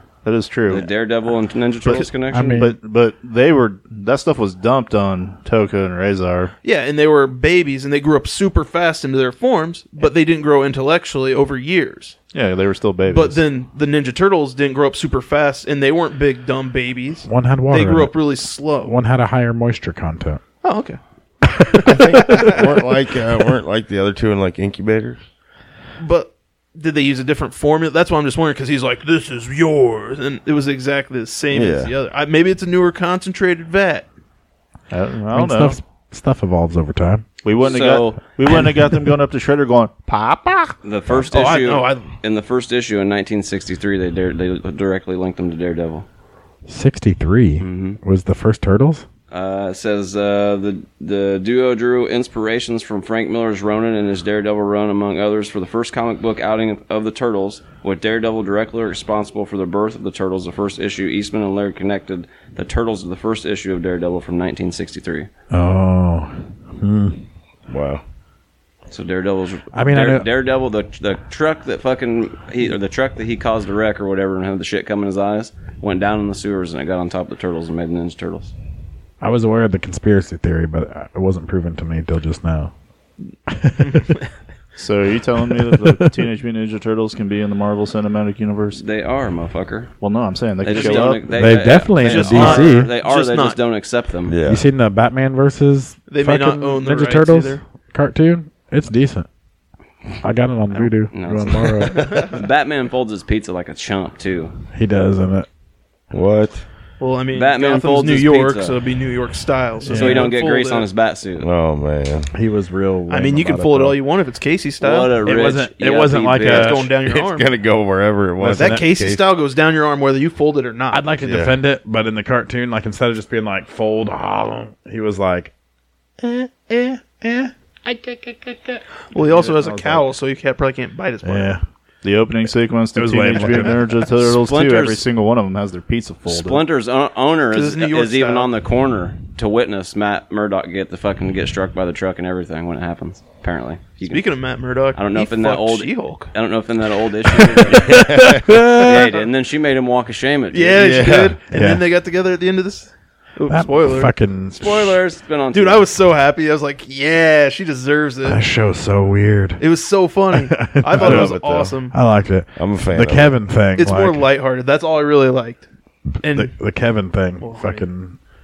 That is true. The Daredevil and Ninja Turtles connection. mean- but but they were that stuff was dumped on Toka and Razor. Yeah, and they were babies and they grew up super fast into their forms, but they didn't grow intellectually over years. Yeah, they were still babies. But then the Ninja Turtles didn't grow up super fast, and they weren't big dumb babies. One had water. They in grew it. up really slow. One had a higher moisture content. Oh, okay. weren't like uh, weren't like the other two in like incubators. But did they use a different formula? That's why I'm just wondering because he's like, "This is yours," and it was exactly the same as Yeah. the other. I, maybe it's a newer concentrated vat. I don't, I Oh, I mean, don't know. stuff stuff evolves over time. We wouldn't So- have got we wouldn't have got them going up to Shredder going Papa. the first Oh, I- issue, no, I- in the first issue in 1963, they dare, they directly linked them to Daredevil. Sixty Mm-hmm. was the first Turtles. Uh, it says uh, the the duo drew inspirations from Frank Miller's Ronin and his Daredevil run, among others, for the first comic book outing of, of the Turtles. With Daredevil directly responsible for the birth of the Turtles, the first issue, Eastman and Laird connected the Turtles to the first issue of Daredevil from 1963. Oh, Wow. So Daredevil's. I mean, I know- Daredevil, the the truck that fucking he or the truck that he caused a wreck or whatever and had the shit come in his eyes went down in the sewers and it got on top of the turtles and made the Ninja Turtles. I was aware of the conspiracy theory, but uh, it wasn't proven to me till just now. So are you telling me that the Teenage Mutant Ninja Turtles can be in the Marvel Cinematic Universe? They are motherfucker. Well, no, I'm saying they, They can just show don't. up. They definitely they in just DC. Are, they are. Just they not- just don't accept them. Yeah. You seen the Batman versus They may not fucking own the Ninja rights Turtles either. cartoon? It's decent. I got it on Voodoo. no, You wanna it's borrow it? Batman folds his pizza like a chump too. he does, and it What? Well, I mean, Batman Batman Gotham's folds New his York, pizza. so it'd be New York style. So, so he don't get fold grease it. on his bat suit. Oh man, He was real. I mean, you can fold it all you want if it's Casey style. What a It rich wasn't- it ELP wasn't like bitch. a- it's going down your it's arm. gonna go wherever it was. that In Casey case- style goes down your arm whether you fold it or not. I'd like to Yeah. defend it, but in the cartoon, like instead of just being like fold, ah, he was like, well, he also has a was cowl, so you can't, probably can't bite his part. yeah. The opening sequence to was way Teenage more than Mutant Ninja Turtles 2, every Splinter's- single one of them has their pizza folded. Splinter's o- owner This is, is New York is even style. on the corner to witness Matt Murdock get the fucking get struck by the truck and everything when it happens. Apparently, you Speaking of Matt Murdock, I don't know he if in that fucked old- She-Hulk. I don't know if in that old issue. yeah, he did. And then she made him walk a shame at Yeah, Yeah. she did. And Yeah. then they got together at the end of this. Oops, That spoiler. Fucking Spoilers. It's been on. Dude, I was so happy. I was like, yeah, she deserves That it. show's so weird. It was so funny. I thought it love was it, though. awesome. I liked it. I'm a fan. The of it. Kevin thing. It's like, more lighthearted. That's all I really liked. And the, the Kevin thing. Well, I mean- fucking